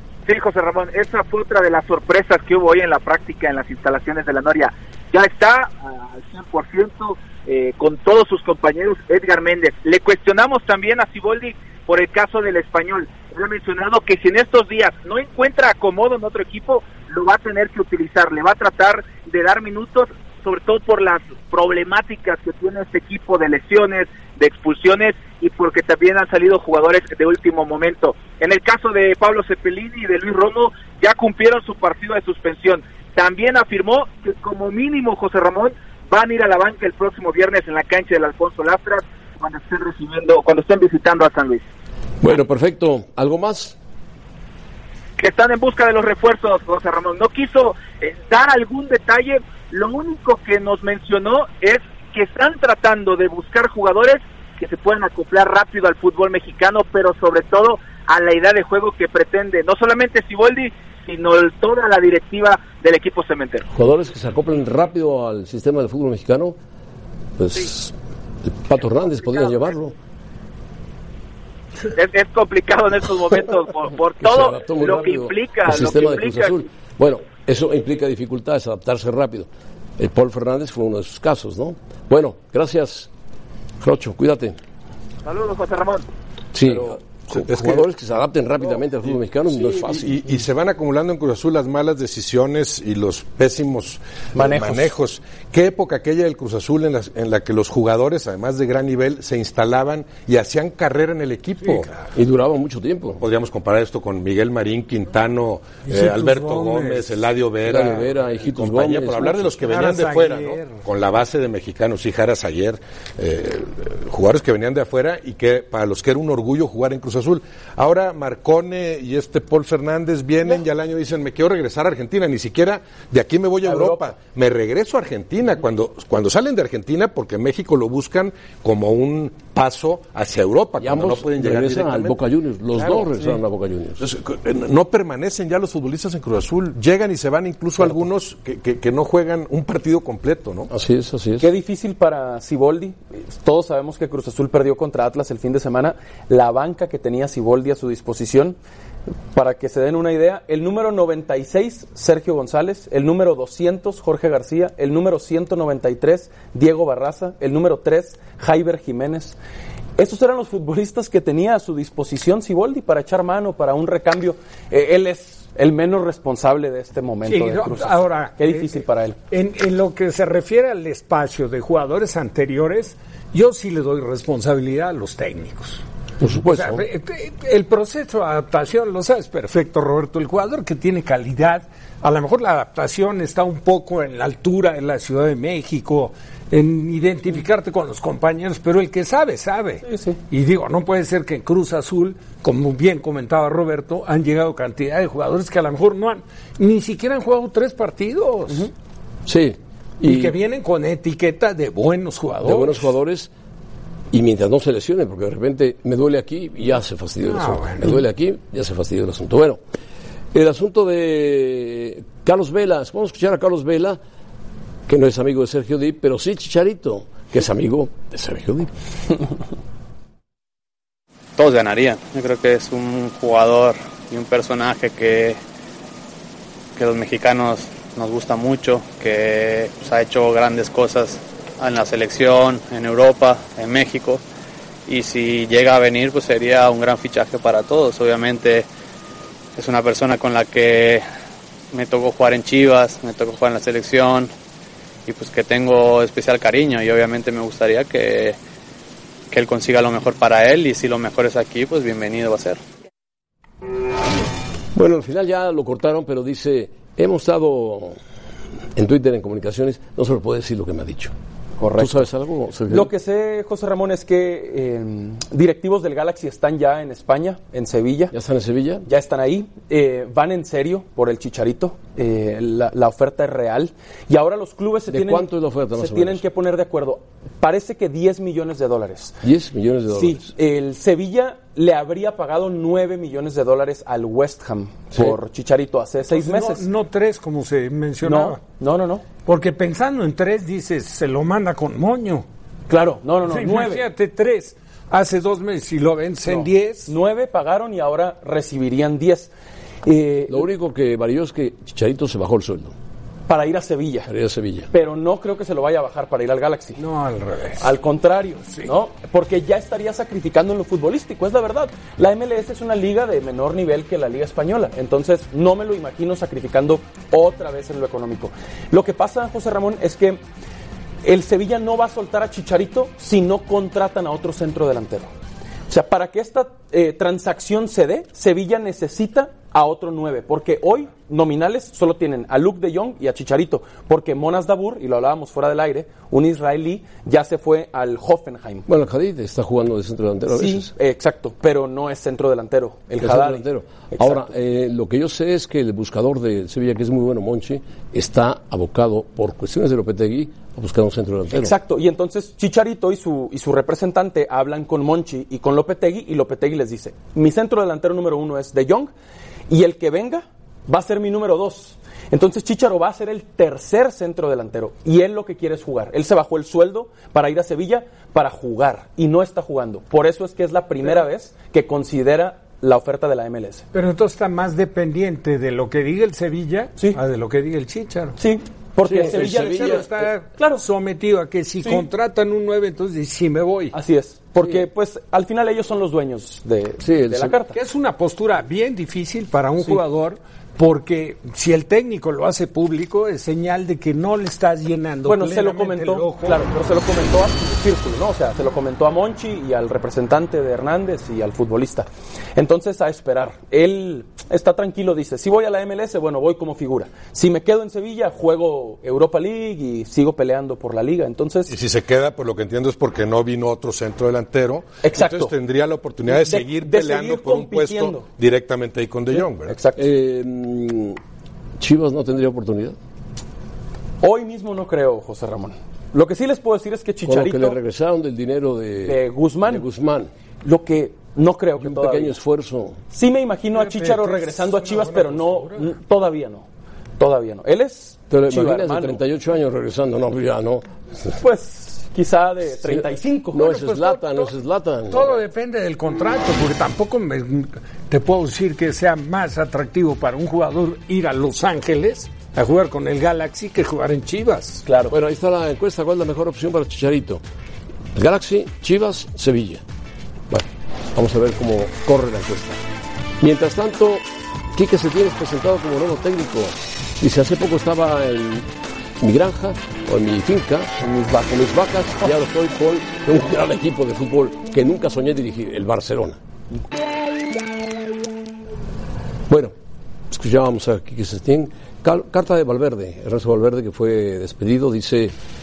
Sí, José Ramón, esa fue otra de las sorpresas que hubo hoy en la práctica en las instalaciones de la Noria. Ya está al 100% eh, con todos sus compañeros Edgar Méndez. Le cuestionamos también a Ciboldi por el caso del español. Él ha mencionado que si en estos días no encuentra acomodo en otro equipo, lo va a tener que utilizar. Le va a tratar de dar minutos, sobre todo por las problemáticas que tiene este equipo de lesiones, de expulsiones y porque también han salido jugadores de último momento. En el caso de Pablo Cepelini y de Luis Romo, ya cumplieron su partido de suspensión. También afirmó que como mínimo José Ramón van a ir a la banca el próximo viernes en la cancha del Alfonso Lastras cuando estén recibiendo, cuando estén visitando a San Luis. Bueno, perfecto. ¿Algo más? Que están en busca de los refuerzos, José Ramón. No quiso eh, dar algún detalle. Lo único que nos mencionó es que están tratando de buscar jugadores que se puedan acoplar rápido al fútbol mexicano, pero sobre todo a la idea de juego que pretende no solamente Siboldi, sino toda la directiva del equipo cementero. Jugadores que se acoplen rápido al sistema del fútbol mexicano, pues el Pato Hernández podría llevarlo. Es, es, complicado en estos momentos por, por todo lo que implica. El lo sistema que de Cruz implica. Azul. Bueno, eso implica dificultades, adaptarse rápido. El Paul Fernández fue uno de sus casos, ¿no? Bueno, gracias, Crocho, cuídate. Saludos, José Ramón. Sí, Pero- es jugadores que, se adapten rápidamente al fútbol mexicano no es fácil. Y, y se van acumulando en Cruz Azul las malas decisiones y los pésimos Manejos. manejos. ¿Qué época aquella del Cruz Azul en, las- en la que los jugadores, además de gran nivel, se instalaban y hacían carrera en el equipo? Y duraba mucho tiempo. Podríamos comparar esto con Miguel Marín, Quintano, eh, Alberto Gómez. Gómez, Eladio Vera, Eladio Vera, y compañía, Gómez, por hablar de los que venían de fuera. ¿no? con la base de mexicanos, y Jaras ayer, jugadores que venían de afuera y que para los que era un orgullo jugar en Cruz Azul. Ahora Marcone y este Paul Fernández vienen y al año dicen, me quiero regresar a Argentina, ni siquiera de aquí me voy a, Europa. me regreso a Argentina. Cuando, cuando salen de Argentina, porque México lo buscan como un paso hacia Europa, Y ambos no pueden llegar regresan al. Boca Juniors. Los Claro, dos regresaron sí. a Boca Juniors. Entonces, no permanecen ya los futbolistas en Cruz Azul, llegan y se van incluso algunos que, que- que no juegan un partido completo, ¿no? Así es, así es. Qué difícil para Siboldi. Todos sabemos que Cruz Azul perdió contra Atlas el fin de semana. La banca que tenía Siboldi a su disposición, para que se den una idea, el número 96, Sergio González, el número 200, Jorge García, el número 193, Diego Barraza, el número 3, Jaiber Jiménez. Esos eran los futbolistas que tenía a su disposición Siboldi para echar mano, para un recambio. Eh, él es el menos responsable de este momento Sí, de no, Cruz Azul. ahora, Qué difícil eh, para él. En, en lo que se refiere al espacio de jugadores anteriores, yo sí le doy responsabilidad a los técnicos. Por O supuesto. sea, eh, eh, el proceso de adaptación, lo sabes perfecto, Roberto, el jugador que tiene calidad, a lo mejor la adaptación está un poco en la altura en la Ciudad de México, en identificarte con los compañeros, pero el que sabe, sabe. Y digo, no puede ser que en Cruz Azul, como bien comentaba Roberto, han llegado cantidad de jugadores que a lo mejor no han, ni siquiera han jugado tres partidos. Sí. Y, que vienen con etiqueta de buenos jugadores. de buenos jugadores y mientras no se lesionen, porque de repente me duele aquí y ya se fastidió el Ah, asunto. bueno. Me duele aquí, ya se fastidió el asunto. Bueno, el asunto de Carlos Vela, vamos a escuchar a Carlos Vela, que no es amigo de Sergio Dip, pero sí Chicharito, que es amigo de Sergio Dip. todos ganarían. Yo creo que es un jugador y un personaje que, que los mexicanos nos gusta mucho, que pues, ha hecho grandes cosas en la selección, en Europa, en México. Y si llega a venir, pues sería un gran fichaje para todos. Obviamente es una persona con la que me tocó jugar en Chivas, me tocó jugar en la selección y pues que tengo especial cariño y obviamente me gustaría que, que él consiga lo mejor para él y si lo mejor es aquí, pues bienvenido va a ser. Bueno, al final ya lo cortaron, pero dice, hemos estado en Twitter, en comunicaciones, no se lo puede decir lo que me ha dicho. Correcto. ¿Tú sabes algo? Lo que sé, José Ramón, es que eh, directivos del Galaxy están ya en España, en Sevilla. ¿Ya están en Sevilla? Ya están ahí. Eh, van en serio por el Chicharito. Eh, la, la oferta es real. Y ahora los clubes se ¿De tienen, cuánto es la oferta, más se tienen que poner de acuerdo. Parece que 10 millones de dólares. 10 millones de dólares. Sí, el Sevilla le habría pagado 9 millones de dólares al West Ham Sí. por Chicharito hace seis Entonces, meses. No, no tres, como se mencionaba. No, no, no. Porque pensando en tres, dices, se lo manda con moño. Claro, no, no, no, Sí, nueve. Imagínate tres. Hace dos meses, si lo vencen No. diez. Nueve pagaron y ahora recibirían 10. Eh, Lo único que varió es que Chicharito se bajó el sueldo para ir a Sevilla. para ir a Sevilla. Pero no creo que se lo vaya a bajar para ir al Galaxy. No, al revés. Al contrario, ¿no? Porque ya estaría sacrificando en lo futbolístico, es la verdad. La MLS es una liga de menor nivel que la liga española, entonces no me lo imagino sacrificando otra vez en lo económico. Lo que pasa, José Ramón, es que el Sevilla no va a soltar a Chicharito si no contratan a otro centro delantero. O sea, para que esta eh, transacción se dé, Sevilla necesita a otro 9, porque hoy nominales solo tienen a Luke de Jong y a Chicharito, porque Monas Dabur, y lo hablábamos fuera del aire, un israelí, ya se fue al Hoffenheim. Bueno, el Hadid está jugando de centro delantero a Sí, veces. eh, exacto, pero no es centro delantero, el Es centro delantero. Ahora, eh, lo que yo sé es que el buscador de Sevilla, que es muy bueno, Monchi, está abocado por cuestiones de Lopetegui a buscar un centro delantero. Exacto, y entonces Chicharito y su, y su representante hablan con Monchi y con Lopetegui y Lopetegui les dice, mi centro delantero número uno es De Jong y el que venga va a ser mi número dos. Entonces Chicharo va a ser el tercer centro delantero y él lo que quiere es jugar. Él se bajó el sueldo para ir a Sevilla para jugar y no está jugando. Por eso es que es la primera vez que considera la oferta de la MLS. Pero entonces está más dependiente de lo que diga el Sevilla a de lo que diga el Chicharo. Sí, porque Sí, el Sevilla, el Sevilla está claro. sometido a que si Sí. contratan un 9, entonces sí me voy. Así es, porque pues al final ellos son los dueños de, de la carta. Que es una postura bien difícil para un jugador, porque si el técnico lo hace público, es señal de que no le estás llenando. Bueno, se lo comentó, ojo. claro, pero se lo comentó a círculo, ¿no? O sea, se lo comentó a Monchi y al representante de Hernández y al futbolista. Entonces, a esperar. Él está tranquilo, dice, si voy a la MLS, bueno, voy como figura. Si me quedo en Sevilla, juego Europa League y sigo peleando por la liga. Entonces, Y si se queda, por lo que entiendo es porque no vino otro centro delantero. Exacto. Entonces tendría la oportunidad de, De- seguir de peleando seguir por un puesto directamente ahí con De Jong, ¿verdad? Exacto. Eh, Chivas no tendría oportunidad. hoy mismo no creo, José Ramón. Lo que sí les puedo decir es que Con lo Chicharito que le regresaron del dinero de, de Guzmán, de Guzmán. lo que no creo que Un todavía. pequeño esfuerzo. Sí me imagino a Chicharo regresando a Chivas, pero no, todavía no. Todavía no. Él es ¿Te lo imaginas de hermano. 38 años regresando? No, ya no. Pues quizá de 35. No es pues, Zlatan, no es Zlatan. Todo depende del contrato, porque tampoco me- te puedo decir que sea más atractivo para un jugador ir a Los Ángeles a jugar con el Galaxy que jugar en Chivas. Claro. Bueno, ahí está la encuesta. ¿Cuál es la mejor opción para Chicharito? Galaxy, Chivas, Sevilla. Bueno, vamos a ver cómo corre la encuesta. Mientras tanto, Quique Setién es presentado como nuevo técnico. Dice, hace poco estaba en mi granja o en mi finca, con mis, va- con mis vacas, y ahora estoy con un gran equipo de fútbol que nunca soñé dirigir, el Barcelona. Bueno, escuchábamos a Quique Setién. Carta de Valverde, Ernesto Valverde, que fue despedido, dice,